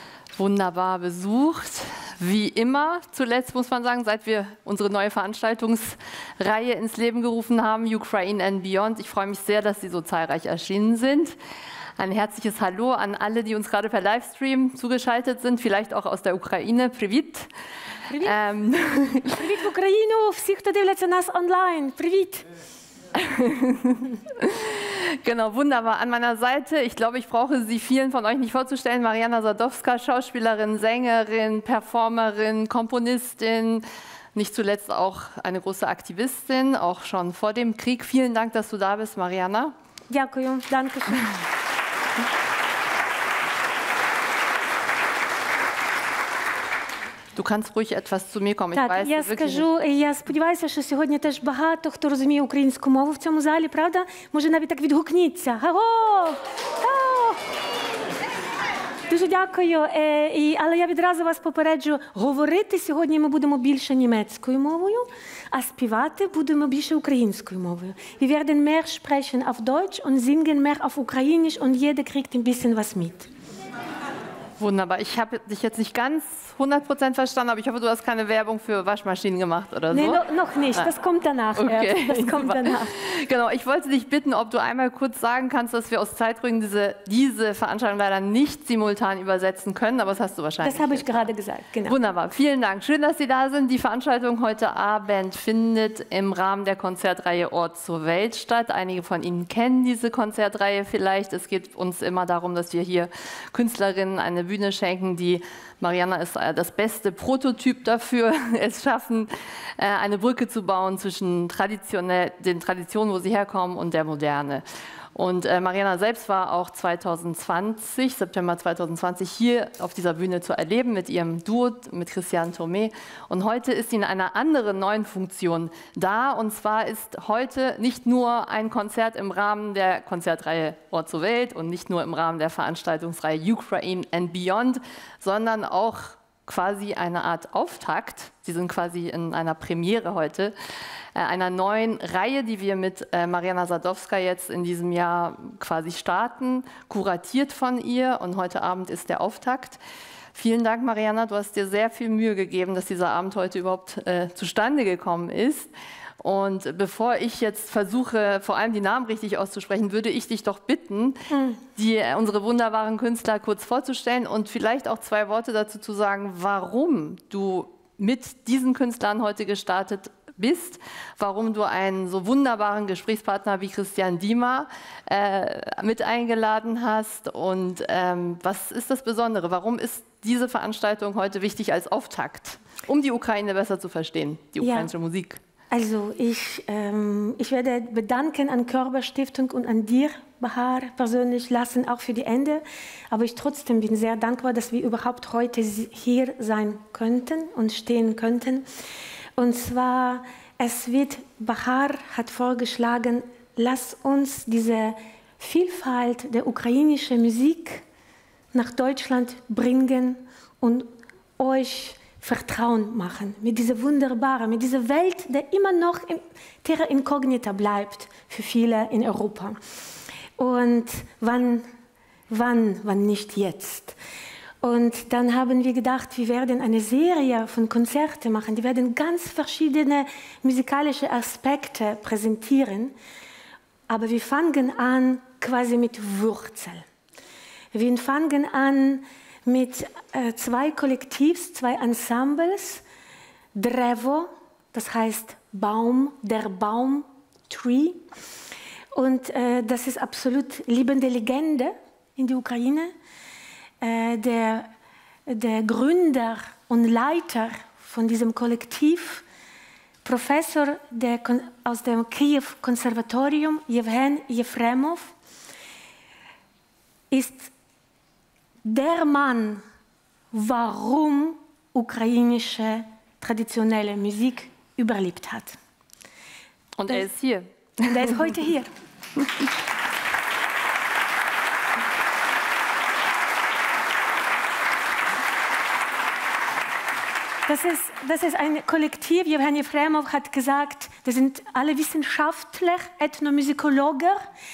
Wunderbar besucht. Wie immer, zuletzt muss man sagen, seit wir unsere neue Veranstaltungsreihe ins Leben gerufen haben, Ukraine and Beyond. Ich freue mich sehr, dass Sie so zahlreich erschienen sind. Ein herzliches Hallo an alle, die uns gerade per Livestream zugeschaltet sind, vielleicht auch aus der Ukraine. Privit. Privit Ähm. Привіт в Україну! Всі, хто дивляться нас онлайн! Привіт! Genau, wunderbar. An meiner Seite, ich glaube, ich brauche sie vielen von euch nicht vorzustellen, Mariana Sadowska, Schauspielerin, Sängerin, Performerin, Komponistin, nicht zuletzt auch eine große Aktivistin, auch schon vor dem Krieg. Vielen Dank, dass du da bist, Mariana. Dankeschön. Dankeschön. Du kannst ruhig etwas zu mir kommen. Так, ich weiß, я скажу, я сподіваюся, що сьогодні теж багато хто розуміє українську мову в цьому залі, правда? Може навіть так відгукніться. Аго! Дуже дякую. Е, і, але я відразу вас попереджу, говорити сьогодні ми будемо більше німецькою мовою, а співати будемо більше українською мовою. Wir werden mehr sprechen auf Deutsch und singen mehr auf Ukrainisch und jeder kriegt ein bisschen was mit. Wunderbar. Ich habe dich jetzt nicht ganz 100% verstanden, aber ich hoffe, du hast keine Werbung für Waschmaschinen gemacht oder so. Nee, no, noch nicht. Das kommt danach. Okay. Das kommt danach. Genau, ich wollte dich bitten, ob du einmal kurz sagen kannst, dass wir aus Zeitgründen diese, diese Veranstaltung leider nicht simultan übersetzen können, aber das hast du wahrscheinlich. Das habe ich gerade gesagt, genau. Wunderbar, vielen Dank. Schön, dass Sie da sind. Die Veranstaltung heute Abend findet im Rahmen der Konzertreihe Ort zur Welt statt. Einige von Ihnen kennen diese Konzertreihe vielleicht. Es geht uns immer darum, dass wir hier Künstlerinnen eine Bühne schenken, die Mariana ist äh, das beste Prototyp dafür, es schaffen, äh, eine Brücke zu bauen zwischen traditionell, den Traditionen, wo sie herkommen, und der Moderne. Und äh, Mariana selbst war auch 2020, September 2020, hier auf dieser Bühne zu erleben mit ihrem Duo, mit Christian Thomé. Und heute ist sie in einer anderen neuen Funktion da. Und zwar ist heute nicht nur ein Konzert im Rahmen der Konzertreihe Ort zur Welt und nicht nur im Rahmen der Veranstaltungsreihe Ukraine and Beyond, sondern auch quasi eine Art Auftakt. Sie sind quasi in einer Premiere heute, äh, einer neuen Reihe, die wir mit äh, Mariana Sadowska jetzt in diesem Jahr quasi starten, kuratiert von ihr. Und heute Abend ist der Auftakt. Vielen Dank, Mariana. Du hast dir sehr viel Mühe gegeben, dass dieser Abend heute überhaupt äh, zustande gekommen ist. Und bevor ich jetzt versuche, vor allem die Namen richtig auszusprechen, würde ich dich doch bitten, hm. die, äh, unsere wunderbaren Künstler kurz vorzustellen und vielleicht auch zwei Worte dazu zu sagen, warum du mit diesen Künstlern heute gestartet bist, warum du einen so wunderbaren Gesprächspartner wie Christian Diemer äh, mit eingeladen hast und ähm, was ist das Besondere? Warum ist diese Veranstaltung heute wichtig als Auftakt, um die Ukraine besser zu verstehen, die ukrainische ja. Musik? Also ich, ähm, ich werde bedanken an Körperstiftung und an dir, Bahar, persönlich lassen, auch für die Ende. Aber ich trotzdem bin sehr dankbar, dass wir überhaupt heute hier sein könnten und stehen könnten. Und zwar, es wird, Bahar hat vorgeschlagen, lass uns diese Vielfalt der ukrainischen Musik nach Deutschland bringen und euch Vertrauen machen, mit dieser wunderbaren, mit dieser Welt, der immer noch terra incognita bleibt für viele in Europa. Und wann, wann, wann nicht jetzt? Und dann haben wir gedacht, wir werden eine Serie von Konzerten machen, die werden ganz verschiedene musikalische Aspekte präsentieren. Aber wir fangen an quasi mit Wurzel. Wir fangen an mit äh, zwei Kollektivs, zwei Ensembles. Drevo, das heißt Baum, der Baum, Tree. Und äh, das ist absolut lebende Legende in der Ukraine. Äh, der, der Gründer und Leiter von diesem Kollektiv, Professor der, aus dem Kiew Konservatorium, Jewhen Jefremov, ist der Mann, warum ukrainische traditionelle Musik überlebt hat. Und er ist hier. Und er ist heute hier. Das ist, das ist ein Kollektiv, Jewgeni Fremov hat gesagt, das sind alle Wissenschaftler, Ethnomusikologen,